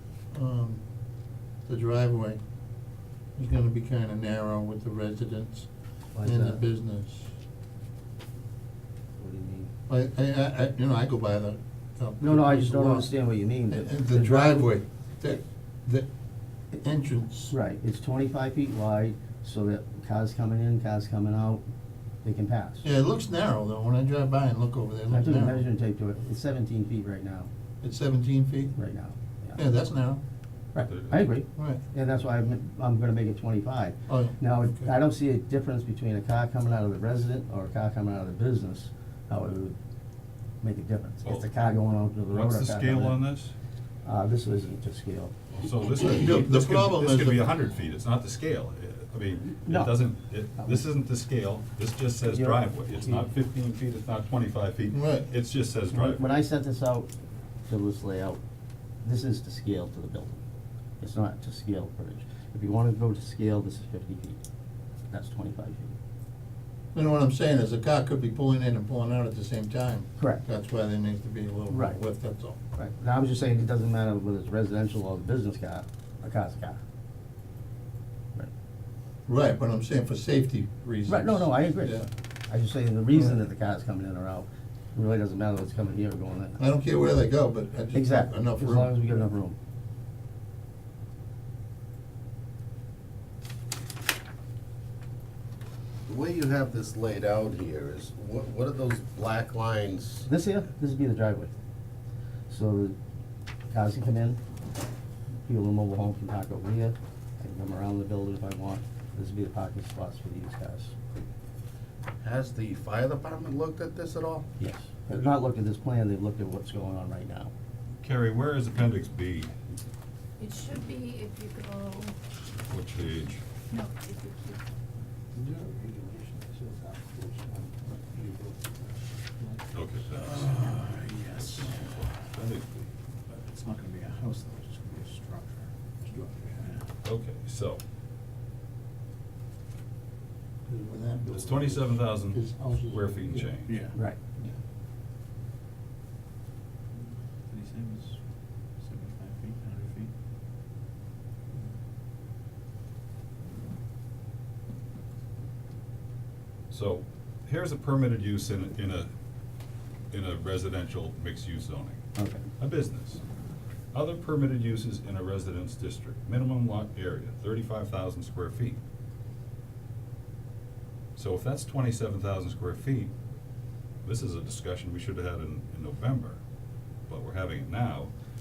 um, the driveway is gonna be kinda narrow with the residents Why is and the that? business. What do you mean? I, I, I, I- you know, I go by the. the- No, no, I just don't the- understand what you mean. And- and The driveway, the, the entrance. Right, it's twenty-five feet wide, so that cars coming in, cars coming out, they can pass. Yeah, it looks narrow though, when I drive by and look over there, it I looks took a narrow. measuring tape to it, it's seventeen feet right now, It's seventeen feet? right now, yeah. Yeah, that's narrow, Right, I agree, right, and that's why I'm, I'm gonna make it twenty-five. oh, yeah. Now, okay. I don't see a difference between a car coming out of the resident or a car coming out of the business, how it would make a difference. It's a car going onto the road or a What's the car scale coming in. on this? Uh, this isn't to scale. So this could be, No, the this could, problem this is could the- be a hundred feet, it's not the scale, I- I mean, No. it doesn't, it, this isn't the scale, this just says You're- driveway, it's not fifteen feet, it's not twenty-five feet. Right. It just says When- When driveway. I sent this out, to this layout, this is to scale to the building. It's not to scale footage. If you wanna go to scale, this is fifty feet. That's twenty-five feet. You know what I'm saying, is a car could be pulling in and pulling out at the same time. Correct. That's why there needs to be a little bit Right. of width, that's all. Right. Now, I'm just saying, it doesn't matter whether it's residential or the business car, a car's a car. Right, but I'm saying for safety reasons. Right, no, no, I agree. Yeah. I just saying, the reason that the car's coming in or out, it really doesn't matter whether it's coming here or going I there. don't care where they go, but I just. Exactly, as Enough long as we room. get enough room. The way you have this laid out here is, what, what are those black lines? This here, this would be the driveway. So the cars can come in, people in mobile home can park over here, I can come around the building if I want. This would be the parking spots for these cars. Has the fire department looked at this at all? Yes. They've not looked at this plan, they've looked at what's going on right now. Carrie, where is appendix B, It should be if you go, which page? no, if you keep, Okay, thanks. Ah, yes. Appendix B. It's not gonna be a house though, it's just gonna be a structure. Okay, so, With that it's building. twenty-seven thousand His house is- square feet and change. Yeah. Right. Yeah. Did he say it was seventy-five feet, hundred feet? So, here's a permitted use in, a- in a, in a residential mixed-use zoning. Okay. A business. Other permitted uses in a residence district, minimum lot area, thirty-five thousand square feet. So if that's twenty-seven thousand square feet, this is a discussion we should have had in, in November, but we're having it now.